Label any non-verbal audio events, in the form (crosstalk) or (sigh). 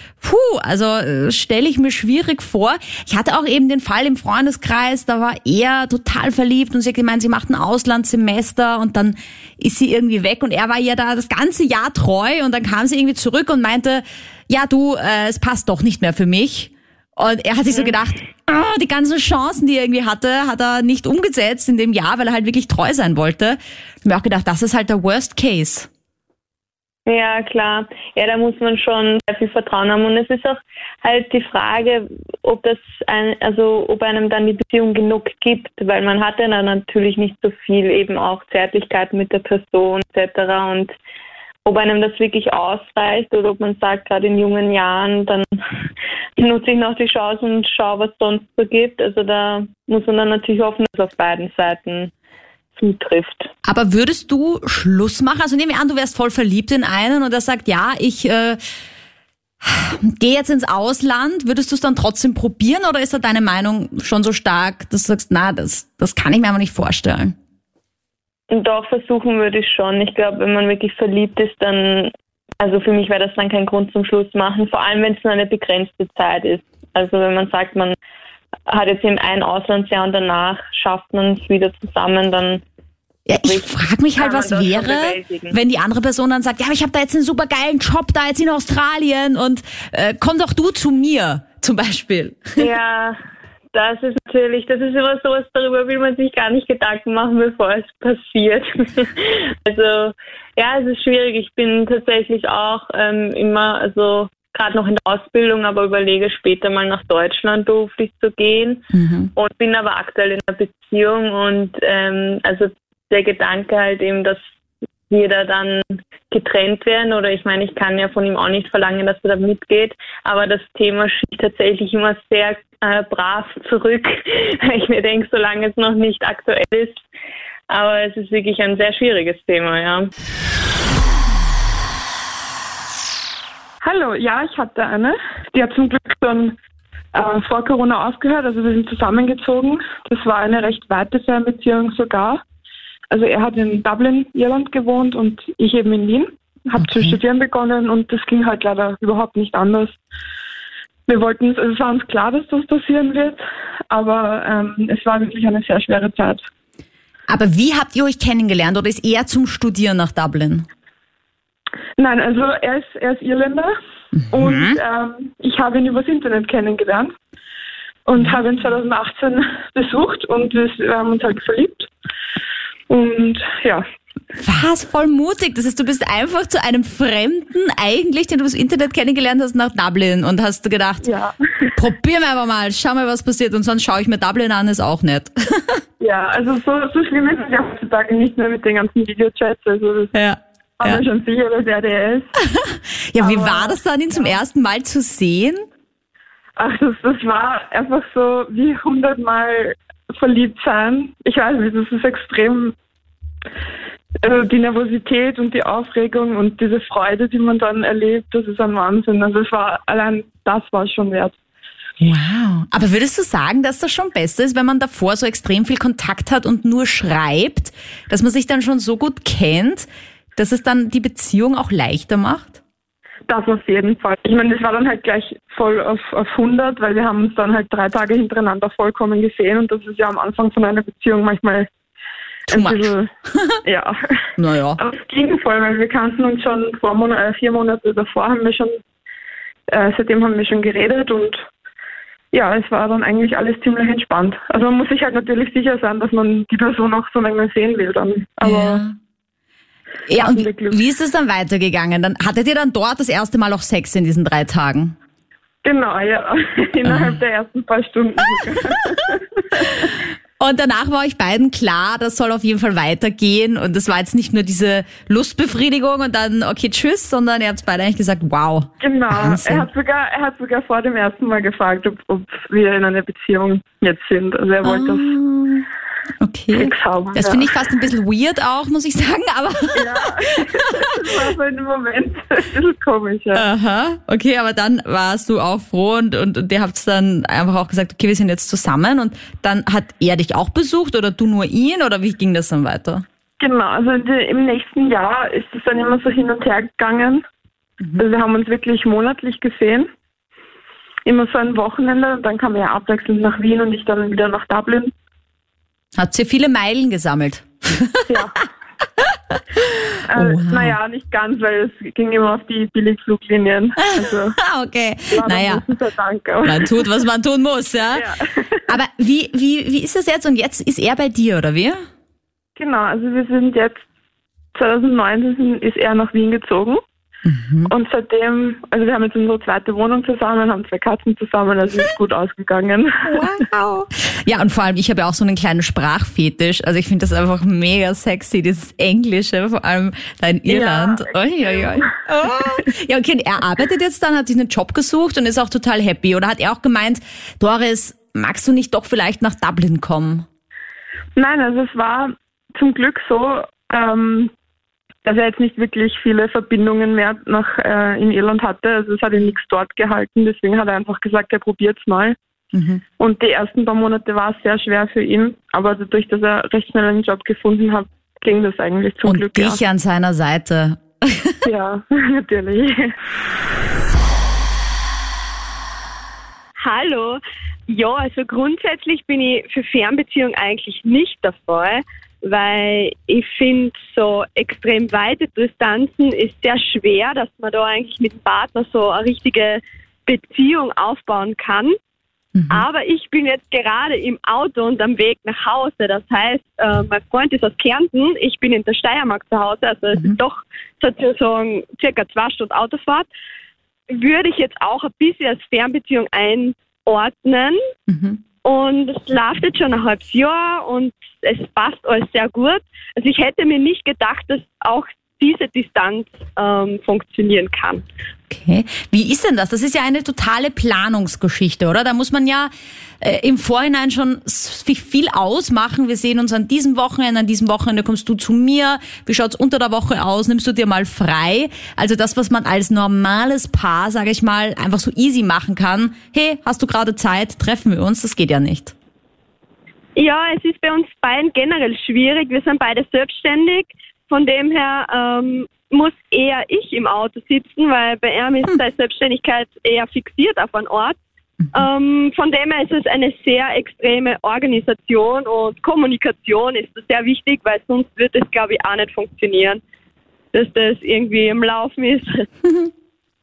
Puh, also äh, stelle ich mir schwierig vor. Ich hatte auch eben den Fall im Freundeskreis, da war er total verliebt und sie hat gemeint, sie macht ein Auslandssemester und dann ist sie irgendwie weg und er war ihr da das ganze Jahr treu und dann kam sie irgendwie zurück und meinte, ja du, äh, es passt doch nicht mehr für mich. Und er hat sich so gedacht, oh, die ganzen Chancen, die er irgendwie hatte, hat er nicht umgesetzt in dem Jahr, weil er halt wirklich treu sein wollte. Ich habe mir auch gedacht, das ist halt der Worst Case. Ja, klar. Ja, da muss man schon sehr viel Vertrauen haben. Und es ist auch halt die Frage, ob das ein, also ob einem dann die Beziehung genug gibt, weil man hat ja dann natürlich nicht so viel eben auch Zärtlichkeit mit der Person etc. Und ob einem das wirklich ausreicht oder ob man sagt, gerade in jungen Jahren, dann (laughs) nutze ich noch die Chance und schaue, was sonst so gibt. Also da muss man dann natürlich hoffen, dass auf beiden Seiten zutrifft. Aber würdest du Schluss machen? Also nehmen wir an, du wärst voll verliebt in einen und er sagt, ja, ich äh, gehe jetzt ins Ausland. Würdest du es dann trotzdem probieren oder ist da deine Meinung schon so stark, dass du sagst, na, das, das kann ich mir aber nicht vorstellen? Doch, versuchen würde ich schon. Ich glaube, wenn man wirklich verliebt ist, dann, also für mich wäre das dann kein Grund zum Schluss machen, vor allem wenn es nur eine begrenzte Zeit ist. Also wenn man sagt, man hat jetzt eben ein Auslandsjahr und danach schafft man es wieder zusammen, dann ja, ich frage mich halt, was wäre, wenn die andere Person dann sagt, ja, ich habe da jetzt einen super geilen Job da jetzt in Australien und äh, komm doch du zu mir, zum Beispiel. Ja, das ist natürlich, das ist immer sowas, darüber will man sich gar nicht Gedanken machen, bevor es passiert. (laughs) also ja, es ist schwierig. Ich bin tatsächlich auch ähm, immer, also gerade noch in der Ausbildung, aber überlege später mal nach Deutschland beruflich zu gehen mhm. und bin aber aktuell in einer Beziehung und ähm, also der Gedanke halt eben, dass wir da dann getrennt werden oder ich meine, ich kann ja von ihm auch nicht verlangen, dass er da mitgeht, aber das Thema schiebt tatsächlich immer sehr äh, brav zurück, (laughs) weil ich mir denke, solange es noch nicht aktuell ist, aber es ist wirklich ein sehr schwieriges Thema, ja. Hallo, ja, ich hatte eine. Die hat zum Glück dann äh, vor Corona aufgehört, also wir sind zusammengezogen. Das war eine recht weite Fernbeziehung sogar. Also er hat in Dublin, Irland gewohnt und ich eben in Wien. Hab okay. zu studieren begonnen und das ging halt leider überhaupt nicht anders. Wir wollten, es war uns klar, dass das passieren wird, aber ähm, es war wirklich eine sehr schwere Zeit. Aber wie habt ihr euch kennengelernt oder ist er zum Studieren nach Dublin? Nein, also er ist, er ist Irländer mhm. und ähm, ich habe ihn übers Internet kennengelernt. und habe ihn 2018 (laughs) besucht und wir haben uns halt verliebt. Und ja, was? Voll mutig. Das heißt, du bist einfach zu einem Fremden, eigentlich, den du das Internet kennengelernt hast, nach Dublin und hast gedacht, ja. probieren wir einfach mal, schau mal, was passiert. Und sonst schaue ich mir Dublin an, ist auch nett. (laughs) ja, also so, so schlimm ist es ja heutzutage nicht mehr mit den ganzen Videochats. Also das ja. haben ja. wir schon sicher, dass er der ist. ja, wie Aber, war das dann, ihn zum ersten Mal zu sehen? Ach, das, das war einfach so wie hundertmal verliebt sein. Ich weiß nicht, das ist extrem also die Nervosität und die Aufregung und diese Freude, die man dann erlebt, das ist ein Wahnsinn. Also es war allein das war schon wert. Wow. Aber würdest du sagen, dass das schon besser ist, wenn man davor so extrem viel Kontakt hat und nur schreibt, dass man sich dann schon so gut kennt, dass es dann die Beziehung auch leichter macht? Das auf jeden Fall. Ich meine, das war dann halt gleich voll auf, auf 100, weil wir haben uns dann halt drei Tage hintereinander vollkommen gesehen und das ist ja am Anfang von einer Beziehung manchmal Too much. Bisschen, (laughs) ja. Naja. Aber es ging voll, weil wir kannten uns schon vor Monat, äh, vier Monate davor haben wir schon, äh, seitdem haben wir schon geredet und ja, es war dann eigentlich alles ziemlich entspannt. Also man muss sich halt natürlich sicher sein, dass man die Person auch so lange sehen will dann. Aber ja. Ja, und wie ist es dann weitergegangen? Dann hattet ihr dann dort das erste Mal auch Sex in diesen drei Tagen? Genau, ja. (laughs) Innerhalb ah. der ersten paar Stunden. (laughs) Und danach war euch beiden klar, das soll auf jeden Fall weitergehen. Und das war jetzt nicht nur diese Lustbefriedigung und dann, okay, tschüss, sondern ihr habt beide eigentlich gesagt, wow. Genau. Er hat sogar, er hat sogar vor dem ersten Mal gefragt, ob, ob wir in einer Beziehung jetzt sind. Also er wollte ah. das Okay. Haben, das ja. finde ich fast ein bisschen weird auch, muss ich sagen, aber. Ja, (laughs) das war so in dem Moment (laughs) ein bisschen komisch, ja. Aha, okay, aber dann warst du auch froh und, und, und ihr habt dann einfach auch gesagt, okay, wir sind jetzt zusammen und dann hat er dich auch besucht oder du nur ihn oder wie ging das dann weiter? Genau, also im nächsten Jahr ist es dann immer so hin und her gegangen. Mhm. Also wir haben uns wirklich monatlich gesehen. Immer so ein Wochenende und dann kam er abwechselnd nach Wien und ich dann wieder nach Dublin. Hat sie viele Meilen gesammelt? Ja. (laughs) äh, naja, nicht ganz, weil es ging immer auf die Billigfluglinien. Also, (laughs) okay, naja. Dank, man tut, was man tun muss, ja. ja. (laughs) aber wie, wie, wie ist das jetzt? Und jetzt ist er bei dir, oder wie? Genau, also wir sind jetzt 2019 ist er nach Wien gezogen. Mhm. Und seitdem, also wir haben jetzt unsere zweite Wohnung zusammen, haben zwei Katzen zusammen, also ist gut (laughs) ausgegangen. Wow. Ja, und vor allem, ich habe ja auch so einen kleinen Sprachfetisch. Also ich finde das einfach mega sexy, dieses Englische, vor allem da in Irland. Ja, oi. Oh. ja okay, er arbeitet jetzt dann, hat sich einen Job gesucht und ist auch total happy. Oder hat er auch gemeint, Doris, magst du nicht doch vielleicht nach Dublin kommen? Nein, also es war zum Glück so, ähm, dass er jetzt nicht wirklich viele Verbindungen mehr nach äh, in Irland hatte. Also es hat ihn nichts dort gehalten. Deswegen hat er einfach gesagt, er probiert es mal. Mhm. Und die ersten paar Monate war es sehr schwer für ihn. Aber dadurch, dass er recht schnell einen Job gefunden hat, ging das eigentlich zum Und Glück. Und dich ja. an seiner Seite. (laughs) ja, (laughs) natürlich. Hallo. Ja, also grundsätzlich bin ich für Fernbeziehung eigentlich nicht dabei weil ich finde, so extrem weite Distanzen ist sehr schwer, dass man da eigentlich mit dem Partner so eine richtige Beziehung aufbauen kann. Mhm. Aber ich bin jetzt gerade im Auto und am Weg nach Hause. Das heißt, äh, mein Freund ist aus Kärnten, ich bin in der Steiermark zu Hause, also es mhm. ist doch sozusagen circa zwei Stunden Autofahrt. Würde ich jetzt auch ein bisschen als Fernbeziehung einordnen. Mhm. Und es läuft jetzt schon ein halbes Jahr und es passt alles sehr gut. Also ich hätte mir nicht gedacht, dass auch diese Distanz ähm, funktionieren kann. Okay. Wie ist denn das? Das ist ja eine totale Planungsgeschichte, oder? Da muss man ja äh, im Vorhinein schon viel ausmachen. Wir sehen uns an diesem Wochenende, an diesem Wochenende kommst du zu mir. Wie schaut's unter der Woche aus? Nimmst du dir mal frei? Also das, was man als normales Paar, sage ich mal, einfach so easy machen kann. Hey, hast du gerade Zeit? Treffen wir uns? Das geht ja nicht. Ja, es ist bei uns beiden generell schwierig. Wir sind beide selbstständig. Von dem her ähm, muss eher ich im Auto sitzen, weil bei ihm ist hm. seine Selbstständigkeit eher fixiert auf einen Ort. Mhm. Ähm, von dem her ist es eine sehr extreme Organisation und Kommunikation ist sehr wichtig, weil sonst wird es, glaube ich, auch nicht funktionieren, dass das irgendwie im Laufen ist. (laughs)